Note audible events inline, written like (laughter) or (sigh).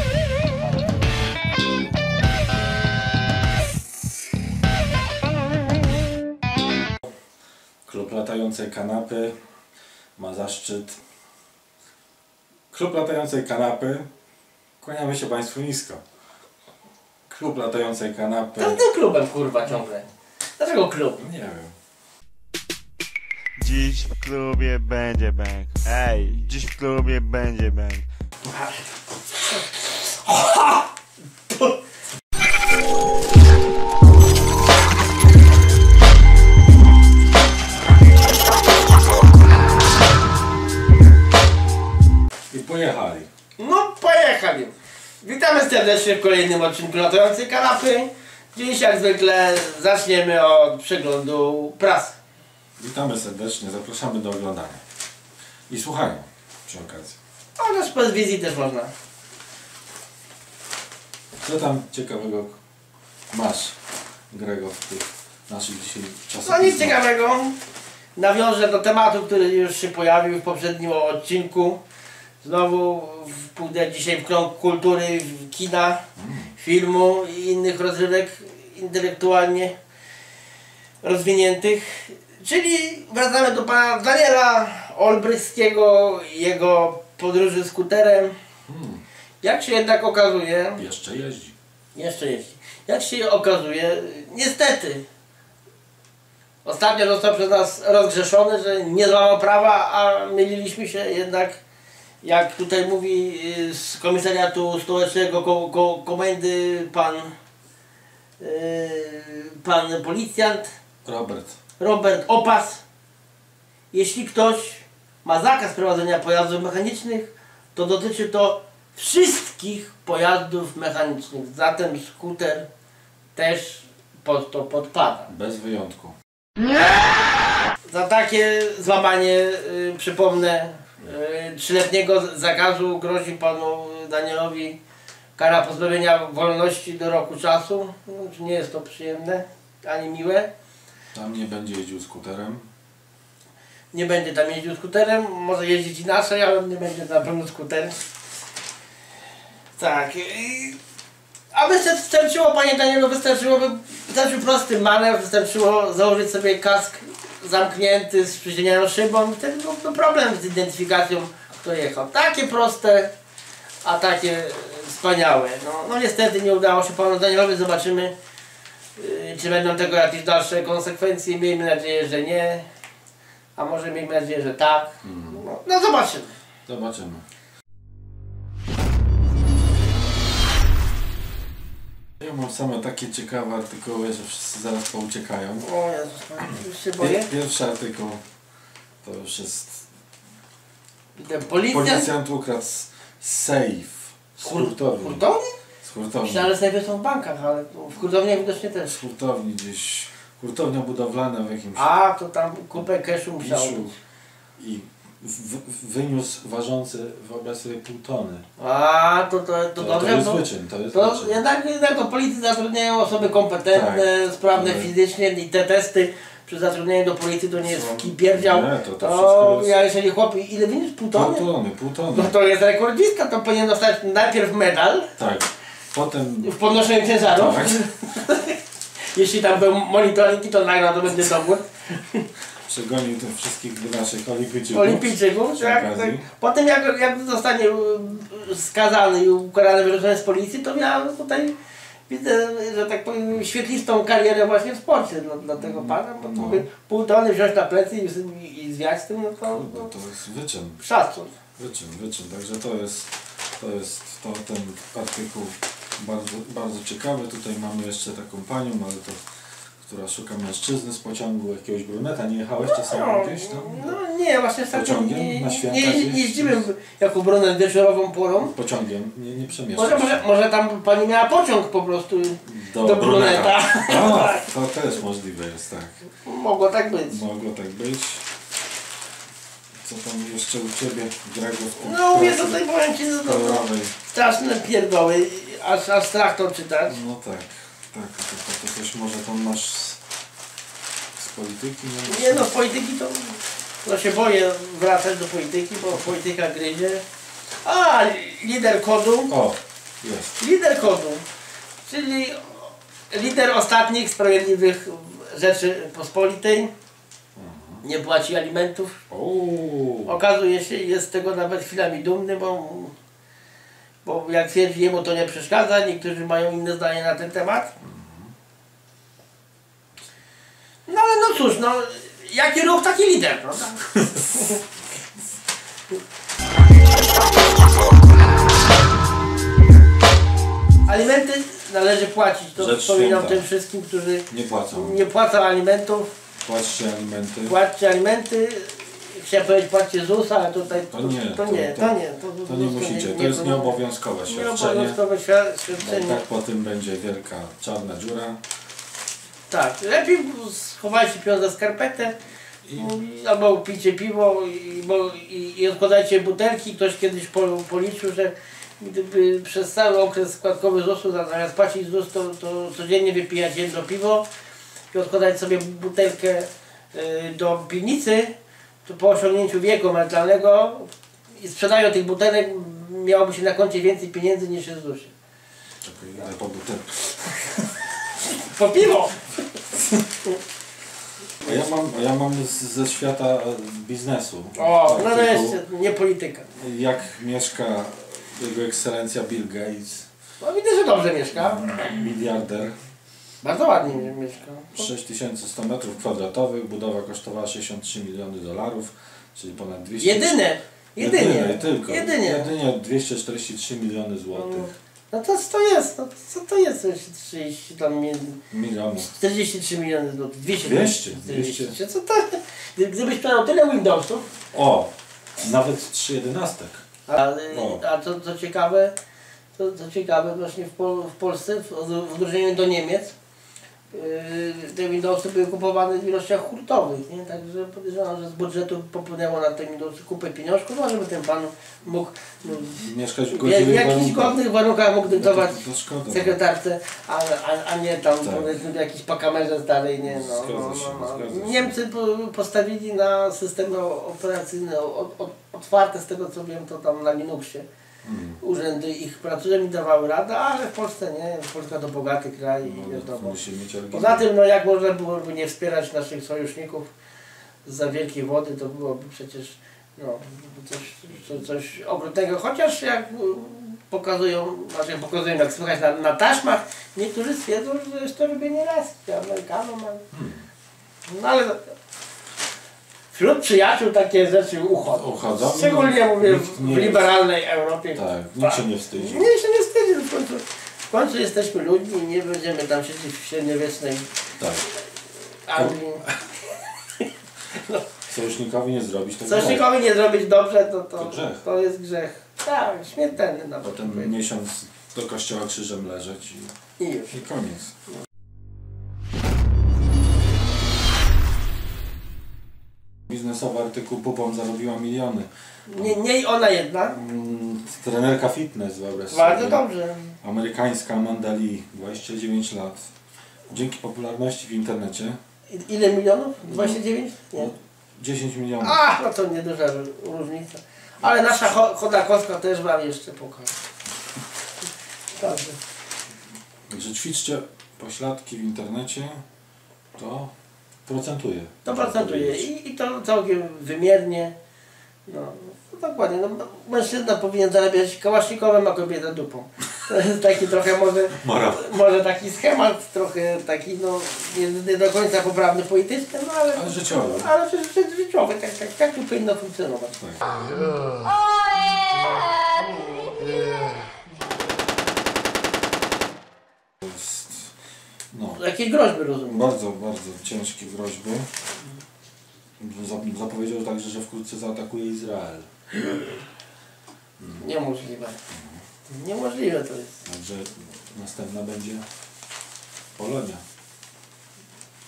ma zaszczyt. Klub latającej kanapy. Kłaniamy się Państwu nisko. Klub latającej kanapy. To tym klubem kurwa ciągle. Dlaczego klub? Nie wiem. Dziś w klubie będzie bang. Ej, dziś w klubie będzie bang. Serdecznie w kolejnym odcinku latającej kanapy. Dziś jak zwykle zaczniemy od przeglądu prasy. Witamy serdecznie, zapraszamy do oglądania. I słuchania przy okazji. A też bez wizji też można. Co tam ciekawego masz, Grego, w tych naszych dzisiaj czasach? No nic ciekawego. Nawiążę do tematu, który już się pojawił w poprzednim odcinku. Znowu pójdę dzisiaj w krąg kultury, kina, filmu i innych rozrywek intelektualnie rozwiniętych. Czyli wracamy do pana Daniela Olbrychskiego i jego podróży skuterem. Hmm, Jak się jednak okazuje, jeszcze jeździ. jeszcze jeździ. Jak się okazuje, niestety, ostatnio został przez nas rozgrzeszony, że nie złamał prawa, a myliliśmy się jednak, jak tutaj mówi y, z komisariatu stołecznego ko ko komendy pan, yy, pan policjant Robert, Robert Opas. Jeśli ktoś ma zakaz prowadzenia pojazdów mechanicznych, to dotyczy to wszystkich pojazdów mechanicznych. Zatem skuter też pod to podpada. bez wyjątku. Za takie złamanie, y, przypomnę, trzyletniego z- zakazu grozi panu Danielowi kara pozbawienia wolności do roku czasu. No, Nie jest to przyjemne ani miłe. Tam nie będzie jeździł skuterem. Nie będzie tam jeździł skuterem, może jeździć inaczej, ale nie będzie na pewno skuter. Tak. A wystarczyło, panie Danielu, wystarczyłoby, wystarczył prosty manewr, wystarczyło założyć sobie kask zamknięty z przycienioną szybą i wtedy byłby problem z identyfikacją, kto jechał. Takie proste, a takie e, wspaniałe. No, no niestety nie udało się panu Danielowi, zobaczymy, yy, czy będą tego jakieś dalsze konsekwencje. Miejmy nadzieję, że nie. A może miejmy nadzieję, że tak. No, no zobaczymy. Zobaczymy. Mam same takie ciekawe artykuły, że wszyscy zaraz pouciekają. O Jezus, już się boję. Pier- Pierwszy artykuł to już jest Ten policjant. Policjant ukradł safe z hurtowni. Hurtowni? Z hurtowni. Myślałem, że snajpy są w bankach, ale w hurtowni widocznie też. Z hurtowni gdzieś. Hurtownia budowlana w jakimś A, to tam kupę cashu musiało być. i wyniósł ważący wyobraź sobie pół tony. A, to, to, to, To, to dobrze. jest to, wyczyn, to jest to wyczyn. jednak, jednak to policji zatrudniają osoby kompetentne, Tak. sprawne fizycznie i te testy przy zatrudnieniu do policji to nie jest Są- kipierdział. Nie, to- to to jest- ja jeżeli chłop, ile widzisz, pół Pół tony? tony, pół tony. No to jest rekordzista, to powinien dostać najpierw medal Tak. Potem w podnoszeniu ciężarów. tak, (laughs) Jeśli tam był monitoring, to nagrał, to będzie dowód. Przegonił tych wszystkich naszych olimpijczyków. Olimpijczyków, tak, tak. Potem jak, jak zostanie skazany i ukarany wyrzucony z policji, to miał tutaj widzę, że tak powiem, świetlistą karierę właśnie w sporcie dla, dla tego pana, bo No. pół tony wziąć na plecy i, i, i zwiać z tym, no to, Kurde, to to jest wyczyn. szacun. Wyczyn, wyczyn. Także to jest, to jest to, ten artykuł bardzo, bardzo ciekawy. Tutaj mamy jeszcze taką panią, ale to, która szuka mężczyzny z pociągu, jakiegoś bruneta. Nie jechałeś czasami gdzieś tam? No nie, właśnie ostatnio Pociągiem nie, na nie, nie, jeździłem jako brunet wieczorową porą. Pociągiem, nie, nie przemieszczasz Może, może, może tam pani miała pociąg po prostu. do, do bruneta. A, (laughs) to też możliwe jest, tak. Mogło tak być. Mogło tak być. Co tam jeszcze u Ciebie, w tym No mówię pracy tutaj powiem Ci, że to, to straszne pierdoły, aż, aż strach to czytać. No tak, tak. To, to, to coś może tam masz z, z polityki? Nie, Nie no, polityki to, to się boję wracać do polityki, bo polityka gryzie. A, lider kodu. O, jest. Lider kodu, czyli lider ostatnich sprawiedliwych rzeczy pospolitej. nie płaci alimentów. Okazuje się, jest z tego nawet chwilami dumny, bo, bo jak twierdzi, jemu to nie przeszkadza, niektórzy mają inne zdanie na ten temat. No ale no cóż, no jaki ruch, taki lider, prawda? (laughs) Alimenty należy płacić, to Rzecz wspominam święta. tym wszystkim, którzy Nie płacą. nie płacą alimentów. Płaćcie alimenty. Płaccie alimenty. Chciałem powiedzieć płaccie ZUS, ale tutaj To nie, to, to- nie, to- to nie. To, To nie musicie, to jest nieobowiązkowe świadczenie. Nieobowiązkowe Bo świadczenie. tak po tym będzie wielka czarna dziura. Tak, lepiej schowajcie pieniądze za skarpetę i, albo pijcie piwo i, bo, i, i odkładajcie butelki. Ktoś kiedyś po, policzył, że gdyby przez cały okres składkowy ZUS-u zamiast płacić ZUS, to, to codziennie wypijać jedno piwo i odkładać sobie butelkę y, do piwnicy, to po osiągnięciu wieku emerytalnego i sprzedają tych butelek miałoby się na koncie więcej pieniędzy niż w ZUS-ie. Czekaj, idę po butelkę. (laughs) Po piwo! A ja mam, ja mam z, ze świata e, biznesu. O, no wreszcie, nie polityka. Jak mieszka jego ekscelencja Bill Gates, No widzę, że dobrze mieszka. miliarder. Bardzo ładnie mi- mieszka. 6100 metrów kwadratowych, budowa kosztowała 63 miliony dolarów, czyli ponad 200... Jedyne, jedynie, Jedynie, tylko. jedynie. Jedynie 243 miliony złotych. No to co to jest? No, co to jest? 30 tam mi- Milionów. 43 miliony złotych. 200. 200, 200. Co to? Gdy- Gdybyś miał tyle Windowsów, O! Nawet 3 jedenastek. a, O. a co, co ciekawe, to, co ciekawe właśnie w, Pol w Polsce, w, w odróżnieniu do Niemiec, te Windowsy były kupowane w ilościach hurtowych, nie? Także podejrzewam, że z budżetu popłynęło na te Windowsy kupę pieniążków, no żeby ten pan mógł no, Mieszkać w godziwych jakichś warunkach. godnych warunkach mógł dyktować No to, to szkoda. sekretarce, a, a, a nie tam Tak. powiedzmy w jakiś pakamerze dalej, nie no. No, no, no. Niemcy po, postawili na systemy operacyjne otwarte z tego co wiem to tam na Linuxie. Urzędy ich pracują i dawały radę, ale w Polsce nie, Polska to bogaty kraj i No, wiadomo. Poza tym no jak można byłoby nie wspierać naszych sojuszników za wielkiej wody, to byłoby przecież no, coś, coś, coś okrutnego, chociaż jak mm, pokazują, znaczy pokazują jak słychać na, na taśmach, niektórzy stwierdzą, że jest to robienie laski Amerykanom, ale, no ale wśród przyjaciół takie rzeczy uchodzą. Uchodzą. Szczególnie mówię Nikt w liberalnej Europie. Tak, nikt się nie wstydzi. Nie się nie wstydzi, w końcu, w końcu jesteśmy ludźmi i nie będziemy tam siedzieć w średniowiecznej Tak. Anglii. (laughs) Sojusznikowi nie zrobić tego. Sojusznikowi nie zrobić dobrze, to, to, To grzech. to jest grzech. Tak, śmiertelny nawet. Potem miesiąc do kościoła krzyżem leżeć i, I już. i koniec. Biznesowy artykuł Pupon zarobiła miliony. Nie, nie ona jedna. Mm, Trenerka fitness, wyobraź Bardzo sobie. dobrze. Amerykańska Amanda Lee, 29 lat. Dzięki popularności w internecie Ile milionów? 29? Nie. 10 milionów. A, no to nieduża ró- różnica. Ale nasza Cho- Chodakowska też wam jeszcze pokaże. Dobrze. Także ćwiczcie pośladki w internecie, to procentuje. To procentuje i, i to całkiem wymiernie. No, no dokładnie. No, mężczyzna powinien zarabiać kałasznikowym, a kobieta dupą. (laughs) To jest taki trochę może, może taki schemat, trochę taki no nie, nie do końca poprawny politycznie, no ale, Ale życiowy. ale ży, ży, życiowy, tak, tak, tak to powinno funkcjonować. Tak. To jest, no, Jakieś groźby rozumiem. bardzo, bardzo ciężkie groźby. Zap- Zapowiedział także, że wkrótce zaatakuje Izrael. Niemożliwe. Niemożliwe to jest. Także następna będzie Polonia.